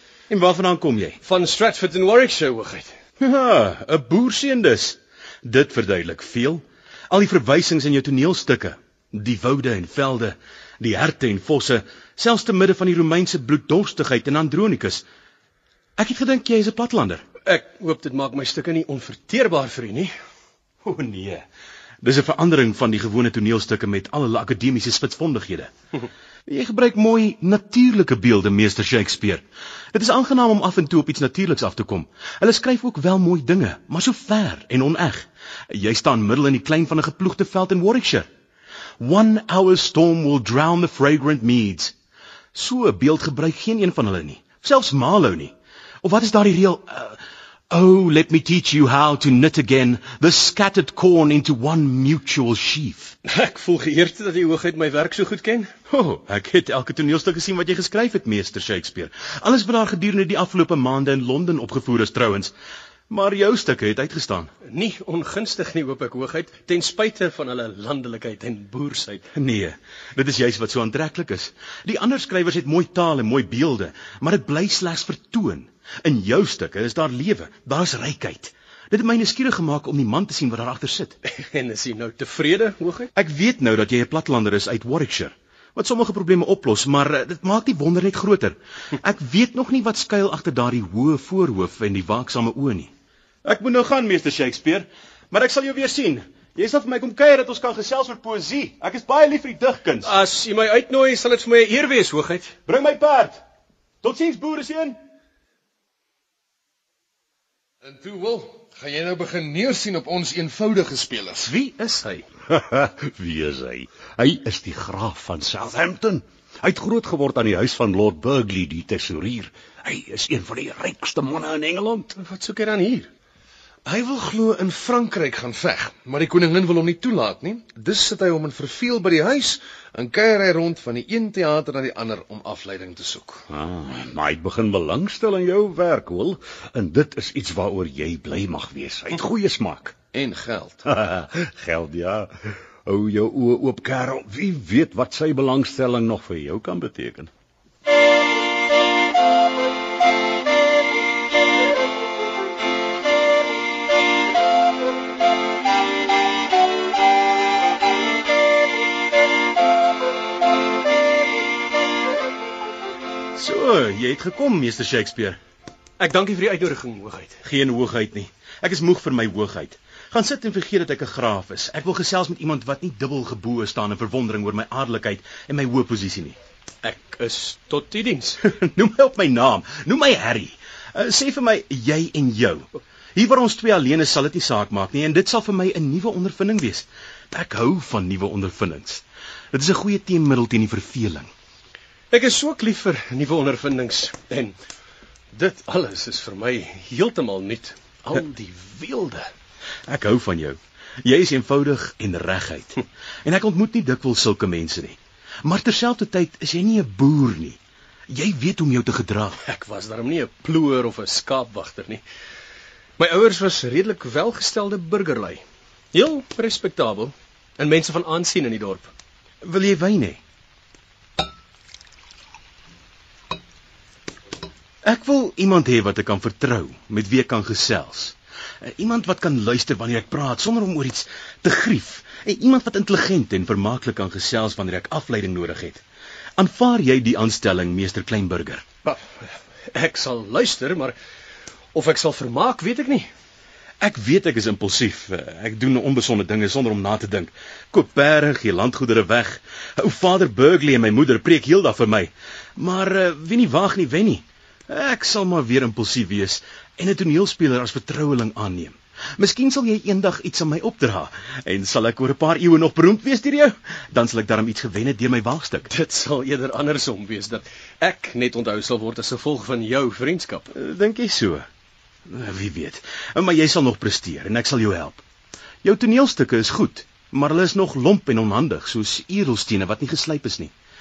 En waarvandaan kom jy? Van Stratford in Warwickshire, hoogheid. Ja, 'n boerseun dus. Dit verduidelik veel. Al die verwysings in jou toneelstukke, die woude en velde, die herte en vosse, selfs te midde van die Romeinse bloeddorstigheid in Andronicus. Ek het gedink jy is 'n platlander. Ek hoop dit maak my stukke nie onverteerbaar vir u nie. O oh, nee. Dis 'n verandering van die gewone toneelstukke met al hulle akademiese spitsvondighede. Jy gebruik mooi natuurlike beelde, meester Shakespeare. Dit is aangenaam om af en toe op iets natuurliks af te kom. Hulle skryf ook wel mooi dinge, maar so ver en oneg. Jy staan middel in die klein van 'n geploegde veld in Warwickshire. One hour storm will drown the fragrant meads. So 'n beeld gebruik geen een van hulle nie, selfs Marlowe nie. Of wat is daardie reël? Uh, oh, let me teach you how to knit again the scattered corn into one mutual sheaf. Ek voel geëerd dat jy hoogheid my werk so goed ken. O, oh, ek het elke toneelstuk gesien wat jy geskryf het, meester Shakespeare. Alles wat daar gedurende die afgelope maande in Londen opgevoer is trouens. Maar jou stukke het uitgestaan. Nie ongunstig nie, hoop ek hoogheid, ten spyte van hulle landelikheid en boersheid. Nee, dit is juis wat so aantreklik is. Die ander skrywers het mooi taal en mooi beelde, maar dit bly slegs vertoon. In jou stukke is daar lewe, daar's rykheid. Dit het my nuuskierig gemaak om die man te sien wat daar agter sit. en is jy nou tevrede, hoogheid? Ek weet nou dat jy 'n platlander is uit Warwickshire wat sommige probleme oplos, maar uh, dit maak die wonder net groter. Ek weet nog nie wat skuil agter daardie hoë voorhoof en die waaksame oë nie. Ek moet nou gaan, meester Shakespeare, maar ek sal jou weer sien. Jy sal vir my kom kuier dat ons kan gesels oor poësie. Ek is baie lief vir die digkuns. As jy my uitnooi, sal dit vir my 'n eer wees, hoogheid. Bring my perd. Totsiens, boereseun. En toe wil, gaan jy nou begin neersien op ons eenvoudige spelers. Wie is hy? Wie is hy? Hy is die graaf van Southampton. Hy het groot geword aan die huis van Lord Burghley, die tesourier. Hy is een van die rykste manne in Engeland. Wat soek hy dan hier? Hy wil glo in Frankryk gaan veg, maar die koningin wil hom nie toelaat nie. Dus sit hy hom in verveel by die huis en kuier hy rond van die een teater na die ander om afleiding te soek. Ah, maar hy begin belangstel in jou werk, hoor, en dit is iets waaroor jy bly mag wees. Hy het goeie smaak en geld. geld ja. Hou jou oë oop, Karel. Wie weet wat sy belangstelling nog vir jou kan beteken. So, jy het gekom, meester Shakespeare. Ek dank u vir die uitnodiging, hoogheid. Geen hoogheid nie. Ek is moeg vir my hoogheid. Gaan sit en vergeet dat ek 'n graaf is. Ek wil gesels met iemand wat nie dubbel geboë staan in verwondering oor my adellikheid en my hoë posisie nie. Ek is tot u diens. Noem my op my naam. Noem my Harry. Uh, sê vir my jy en jou. Hier waar ons twee alleen is, sal dit nie saak maak nie en dit sal vir my 'n nuwe ondervinding wees. Ek hou van nuwe ondervindings. Dit is 'n goeie teenmiddel teen die verveling. Ek is so lief vir nuwe ondervindings en dit alles is vir my heeltemal nuut. Al die weelde. Ek hou van jou. Jy is eenvoudig en reguit. En ek ontmoet nie dikwels sulke mense nie. Maar terselfdertyd is jy nie 'n boer nie. Jy weet hoe om jou te gedra. Ek was daarom nie 'n ploer of 'n skaapwagter nie. My ouers was redelik welgestelde burgerlui. Heel respektabel en mense van aansien in die dorp. Wil jy wyn hê? Ek wil iemand hê wat ek kan vertrou, met wie ek kan gesels. Uh, Iemand wat kan luister wanneer ek praat sonder om oor iets te grief. En iemand wat intelligent en vermaaklik kan gesels wanneer ek afleiding nodig het. Aanvaar jy die aanstelling, meester Kleinburger? Ek sal luister, maar of ek sal vermaak, weet ek nie. Ek weet ek is impulsief. Eh, Ek doen onbesonde dinge sonder om na te dink. Koop perde, gee landgoedere weg. Ou vader Burgley en my moeder preek heeldag vir my. Maar uh, wie nie waag nie wen nie. Ek sal maar weer impulsief wees en 'n toneelspeler as vertroueling aanneem. Miskien sal jy eendag iets aan my opdra en sal ek oor 'n paar eeue nog beroemd wees deur jou. Dan sal ek daarom iets gewen het deur my waagstuk. Dit sal eerder andersom wees dat ek net onthou sal word as gevolg van jou vriendskap. Eh, Dink jy so? Eh, Wie weet. Eh, Maar jy sal nog presteer en ek sal jou help. Jou toneelstukke is goed, maar hulle is nog lomp en onhandig soos edelstene wat nie geslyp is nie.